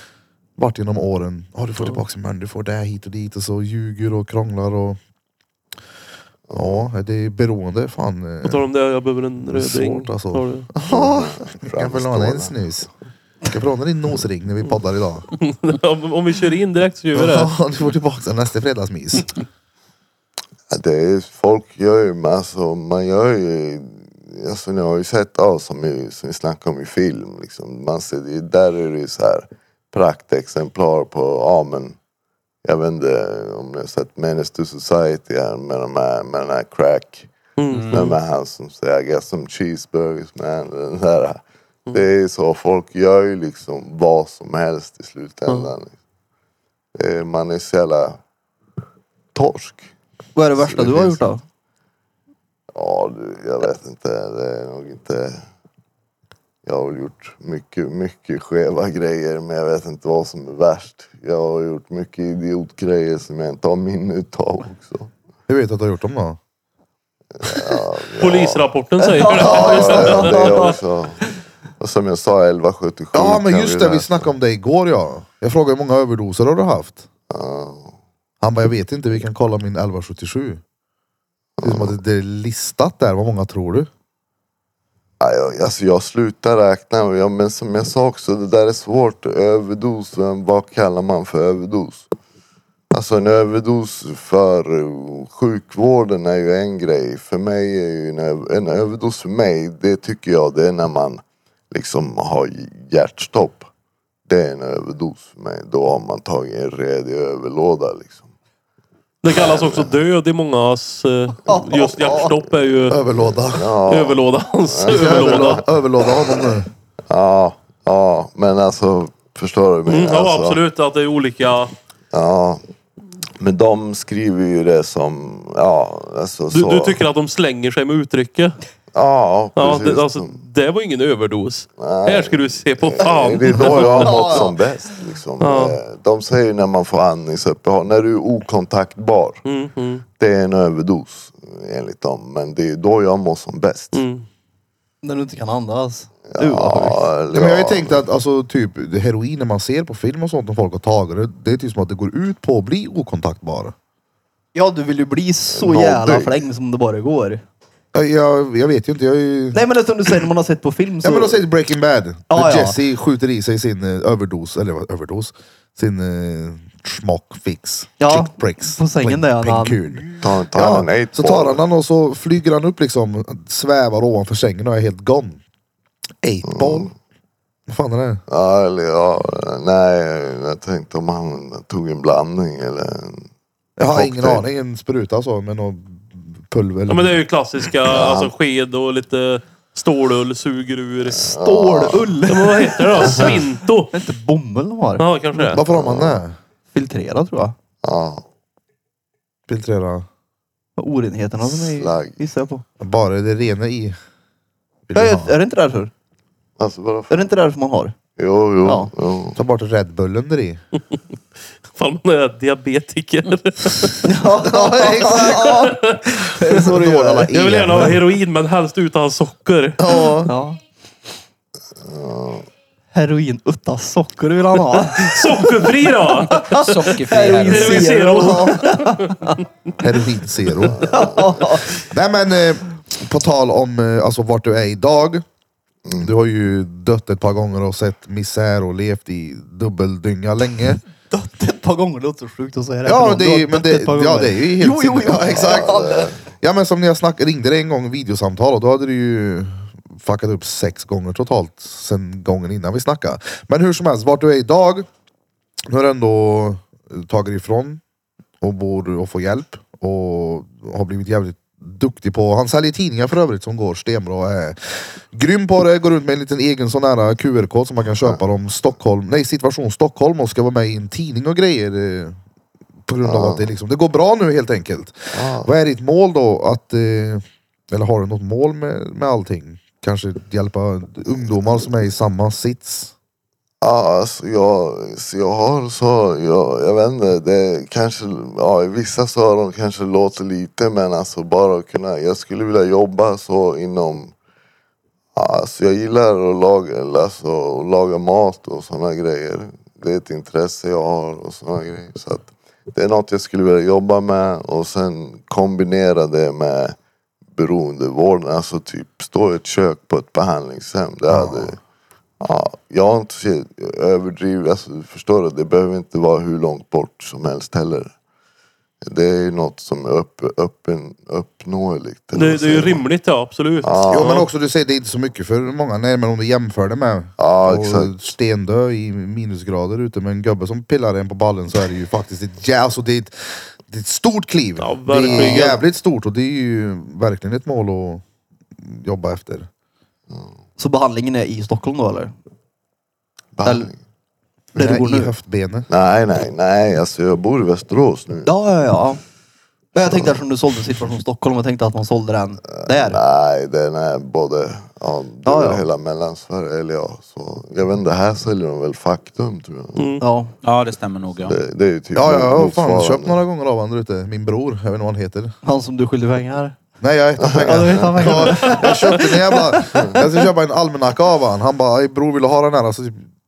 varit genom åren. Ja, du får tillbaka men du får det här hit och dit och så ljuger och krånglar och... Ja, det är beroende fan. på eh. tal om det, jag behöver en Det är röd ring. svårt, alltså. Tar du? Jag kan väl låna en snus. Jag kan få låna din nosring när vi poddar idag. om, om vi kör in direkt så gör vi det. Ja, du får tillbaka den nästa fredagsmys. Ja, Det är, folk gör ju massa, man gör ju, alltså ni har ju sett av som vi, som vi snackar om i film liksom. Man ser, det- där är det ju så här praktexemplar på, ja men, jag vet inte om ni har sett Menace to Society här med, de här, med den här crack. Vem är han som säger I got some cheeseburgers man? Den där. Det är ju så, folk gör ju liksom vad som helst i slutändan. liksom. Det är- Man är så jävla torsk. Vad är det värsta Det du har finns gjort då? Ja, du, jag vet inte. Det är nog inte... Jag har väl gjort mycket, mycket skeva grejer, men jag vet inte vad som är värst. Jag har gjort mycket idiotgrejer som jag inte har minne utav också. Hur vet du att du har gjort dem då? Polisrapporten säger det. Ja, jag, det är också. Och som jag sa, 1177. Ja men kan just det, vi läsa. snackade om det igår ja. Jag frågade hur många överdoser har du haft? Ja. Han bara, jag vet inte, vi kan kolla min 1177. Det är som att det är listat där, vad många tror du? Ja, jag- Alltså jag slutar räkna, Ja, men som jag sa också, det där är svårt. Överdos, vem- vad kallar man för överdos? Alltså en överdos för eh, sjukvården är ju en grej. För mig är ju en, ö- en överdos för mig, det tycker jag det är när man liksom har hjärtstopp. Det är en överdos för mig. Då har man tagit en redig överlåda liksom. Det kallas också död i mångas... eh, Just hjärtstopp är ju Överlåda. överlådans överlåda. Överlåda, överlåda honom nu. Ja, ja, men alltså förstår du? vad jag Mm, menar? ja, Alltså- absolut att det är olika. Ja. Men de skriver ju det som, ja alltså Du, så. du tycker att de slänger sig med uttrycket. Ja, Ja, precis. det, alltså, det var ingen överdos. Här ska du se på Nej, fan. det är då jag har mått som bäst. Liksom. Eh, De säger när man får andningsuppehåll, när du är okontaktbar. Mm, Det är en överdos enligt dem. Men det är då jag mår som bäst. Mm. När du inte kan andas. Ja, eller Ja, men jag har ju ja. tänkt att alltså, typ, det heroin när man ser på film och sånt när folk har tagit det, det är typ som att det går ut på att bli okontaktbar. Ja, du vill ju bli så Nådig. jävla fläng som det bara går. Jag, jag, jag vet ju inte, jag är ju... Nej men det är som du säger när man har sett på film så... Ja men de säger Breaking Bad. Ja, När ja. Jesse skjuter i sig sin eh, överdos, eller vad, överdos? Sin uh, smockfix. Ja, Chick pricks. på sängen där, när han- Penkul. Ta, ta Ja, en eight så ball. tar han den och så flyger han upp liksom, svävar ovanför sängen och är helt gone. Eight ball. Vad fan är det? Ja, eller ja. Nej, jag tänkte om han tog en blandning eller en... Jag har Cocktail. ingen aning, en spruta så med något pulver. eller- Ja, men det är ju klassiska alltså, sked och lite stålull suger ur. Stålull! Ja, men vad heter det då? Svinto? Det är inte bomull de har. Ja, kanske det. Varför har man det? Filtrera tror jag. Ja. filtrera? Vad orenheterna som är Slagg. gissar jag på. Bara det rena i. Vill Ja, du är, ha? är det inte därför? Alltså bara Är för... det inte därför man har? Jo, jo, Ja. jo. Ta bort Red Bullen där i. Ifall man är diabetiker. ja exakt! Det är så du gör. Alla Jag vill gärna ha heroin men helst utan socker. Ja. Ja. Heroin utan socker vill han ha. Sockerfri då! Sockerfri Heroin här. Heroin zero. Heroin zero. Nej men eh, på tal om eh, alltså, vart du är idag. Mm, Du har ju dött ett par gånger och sett misär och levt i dubbeldynga länge. Dött ett par gånger låter sjukt att säga det. Ja, Förlåt, det du är, har ju- men dött det, ett par ja, gånger. det är ju helt Jo, jo, sinne- jo. Ja, exakt. Ja, men som när jag snack, ringde dig en gång videosamtal och då hade du ju fuckat upp sex gånger totalt sen gången innan vi snackade. Men hur som helst, vart du är idag. Nu har du ändå eh, tagit ifrån och bor och får hjälp och har blivit jävligt duktig på, han säljer tidningar för övrigt som går stenbra. Är grym på det, går runt med en liten egen sån här QR-kod som man kan köpa om Stockholm, nej situation Stockholm och ska vara med i en tidning och grejer. eh, På grund av att det, liksom, det går bra nu helt enkelt. Vad är ditt mål då? Att, eh, eller har du något mål med, med allting? Kanske hjälpa ungdomar som är i samma sits? Ja, alltså jag, så jag har så, jag, jag vet inte, det kanske, ja i vissa så har de kanske låter lite men alltså bara att kunna, jag skulle vilja jobba så inom, ja, alltså jag gillar att laga, eller alltså, att laga mat och sådana grejer. Det är ett intresse jag har och sådana grejer. Så att det är något jag skulle vilja jobba med och sen kombinera det med beroendevården, alltså typ stå i ett kök på ett behandlingshem. Det hade Ja, jag har inte så- överdrivit, alltså, du förstår du, det behöver inte vara hur långt bort som helst heller. Det är ju något som är upp, öppen, uppnåeligt. eller Det, vad det är ju säger man? rimligt ja, absolut. Jo men också du säger det är inte så mycket för många, nej men om du jämför det med Ja, och exakt. stendö i minusgrader ute med en gubbe som pillar en på ballen så är det ju faktiskt ett, ja, alltså det är ett, det är ett stort kliv. Ja, det är verkligen. jävligt stort och det är ju verkligen ett mål att jobba efter. Så behandlingen är i Stockholm då eller? Behandling. Där du Nej, bor I nu? höftbenet. Nej, nej, nej. Alltså jag bor i Västerås nu. Ja, ja, ja. Men jag tänkte eftersom du sålde Situation Stockholm, jag tänkte att man sålde den där. Nej, den är både, ja, det Ja, är ja. hela mellansverige, eller ja, så. Jag vet inte, här säljer de väl faktum tror jag. Ja. Ja, det stämmer nog ja. Det, det är ju typ Mm. Ja, ja, jag har fan motsvarande. köpt några gånger av honom där ute. Min bror, jag vet inte vad han heter. Han som du skyllde pengar. Nej jag är utan pengar. Ja, du är utan pengar. Ja, jag köpte en jävla, jag ska köpa en almanacka av han. Han bara, "Ey, bror vill du ha den här? Så typ,